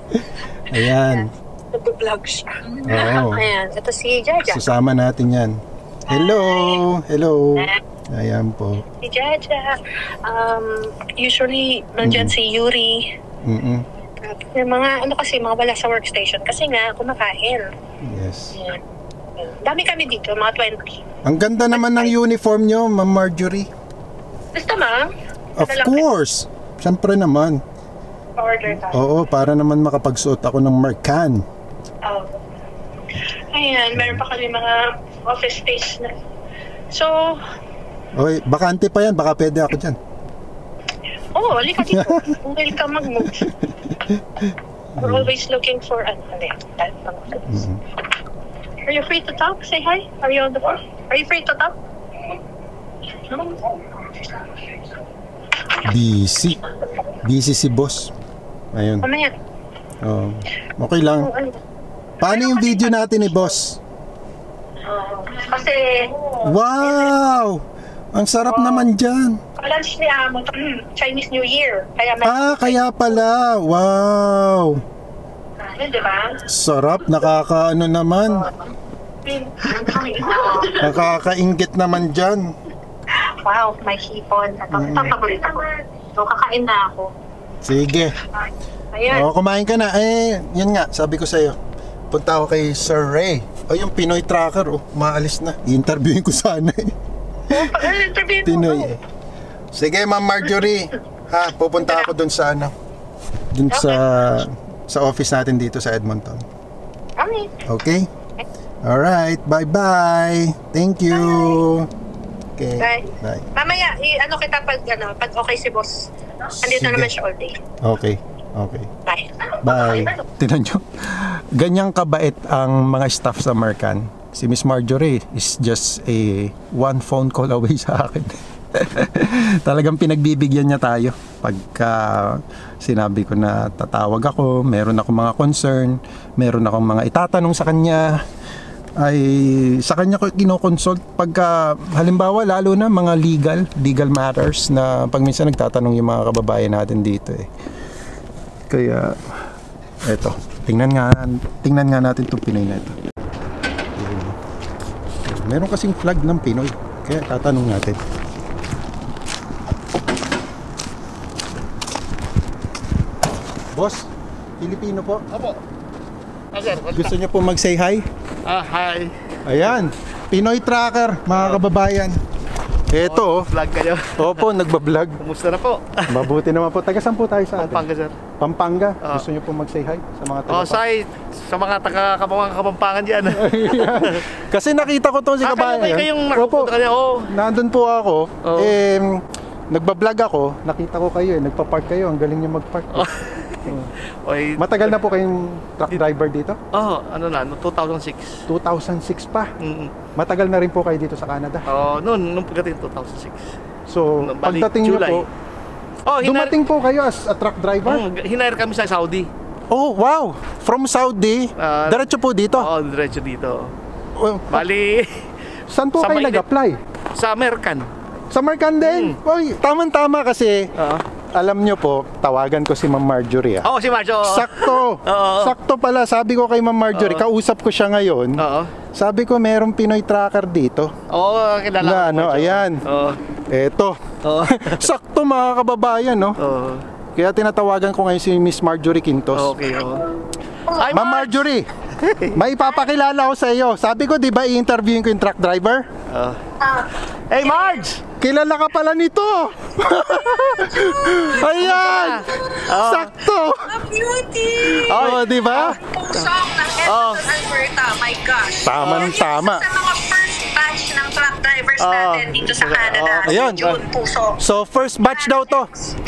Ayan. Nag-vlog siya. Oo. Ayan. Ito si Jaja. Susama natin yan. Hello! Hello! Ayan po. Si Jaja. Um, usually, nandyan Hmm. si Yuri. Mm-mm. Yung mga, ano kasi, mga wala sa workstation. Kasi nga, kumakain. Yes. Ayan. Dami kami dito, mga 20. Ang ganda naman ng uniform nyo, Ma'am Marjorie. Gusto ma? Of course! Siyempre naman. Order tayo. Oo, para naman makapagsuot ako ng Mercan. Oh. Ayan, meron pa kami mga office space na. So, Oy, bakante pa yan. Baka pwede ako dyan. Oh, halika dito. Ka mag-move. We're always looking for ano. ano ng office. Are you free to talk? Say hi. Are you on the phone? Are you free to talk? Busy. Busy si boss. Ayun. Ano yan? Oh. Okay lang. Ano? Paano yung video natin ni boss? Kasi Wow! Ang sarap naman dyan. Lunch ni Amo, Chinese New Year. Kaya may Ah, kaya pala. Wow! Ano, di ba? Sarap. Nakakaano naman. Nakakaingit naman dyan. Wow, may hipon. Ito paborito ko. So, kakain na ako. Sige. Ayan. O, kumain ka na. Eh, yun nga, sabi ko sa'yo. Punta ako kay Sir Ray. O, yung Pinoy Tracker, oh, maalis na. I-interviewin ko sana eh. Mo? Pinoy. Sige, Ma'am Marjorie. Ha, pupunta ako dun sa ano. Dun sa sa office natin dito sa Edmonton. Okay. Okay? Alright, bye-bye. Thank you. Okay. Bye. Bye. Mamaya, i- ano kita pag, ano, pag okay si boss. Andito Sige. naman siya all day. Okay. Okay. Bye. Bye. Tinan nyo. Ganyang kabait ang mga staff sa Mercan. Si Miss Marjorie is just a one phone call away sa akin. Talagang pinagbibigyan niya tayo. Pagka sinabi ko na tatawag ako, meron ako mga concern, meron akong mga itatanong sa kanya, ay sa kanya ko kinoconsult pagka halimbawa lalo na mga legal legal matters na pag minsan nagtatanong yung mga kababayan natin dito eh kaya, eto. Tingnan nga, tingnan nga natin itong Pinoy na ito. Meron kasing flag ng Pinoy. Kaya tatanong natin. Boss, Pilipino po. Opo. Ah, sir. Gusto niyo po mag-say hi? Ah, hi. Ayan, Pinoy Tracker, mga kababayan. Eto, oh. Vlog kayo. Opo, nagbablog. Kumusta na po? Mabuti naman po. Taga saan po tayo sa atin? Pampanga, sir. Pampanga. Ah. Gusto niyo po mag-say hi sa mga taga Oh, say, sa mga taga-kapamang kapampangan dyan. Kasi nakita ko to si ah, kayo, kabayan. kayo kayong Opo, nakapunta kanya. Oh. nandun po ako. Oo. Eh, nagbablog ako. Nakita ko kayo eh. Nagpa-park kayo. Ang galing niyo mag-park. Oh. Oy, Matagal na po kayong truck driver dito? oh, ano na, no, 2006. 2006 pa. Mm. Matagal na rin po kayo dito sa Canada. Oh, noon, nung pagdating 2006. So, No, balik pagdating niyo July. po, Oh, hinar- dumating po kayo as a truck driver? Mm, hinire kami sa Saudi. Oh, wow! From Saudi, Ah, diretso po dito. Oo, oh, diretso dito. Well, Bali, saan po sa kayo nag-apply? sa American. Sa Marcan din. Hmm. Oy, tamang-tama kasi Oo. Alam nyo po, tawagan ko si Ma'am Marjorie. ah. Oh, si Marjo. Sakto. Oo. Sakto pala. Sabi ko kay Ma'am Marjorie, Oo. kausap ko siya ngayon. Oo. Sabi ko, merong Pinoy tracker dito. Oo, kilala Na, ko, ano, Marjo. ayan. Oo. Eto. Oo. Sakto mga kababayan, no? Oo. Kaya tinatawagan ko ngayon si Miss Marjorie Quintos. Okay, oo. Ay, Ma'am Marjorie, may ipapakilala ko sa iyo. Sabi ko, di ba, i-interviewin ko yung truck driver? Oo. Hey, Marge! Kilala ka pala nito. Ayan. Oh. Sakto. Beauty! Oh, di ba? Pusong ng Oh. Edmonton, Alberta. My gosh. Tamang Yan tama. Sa mga first batch ng truck drivers Oh. natin dito sa Canada. Oh. Ayun. Yun, puso. So, first batch daw to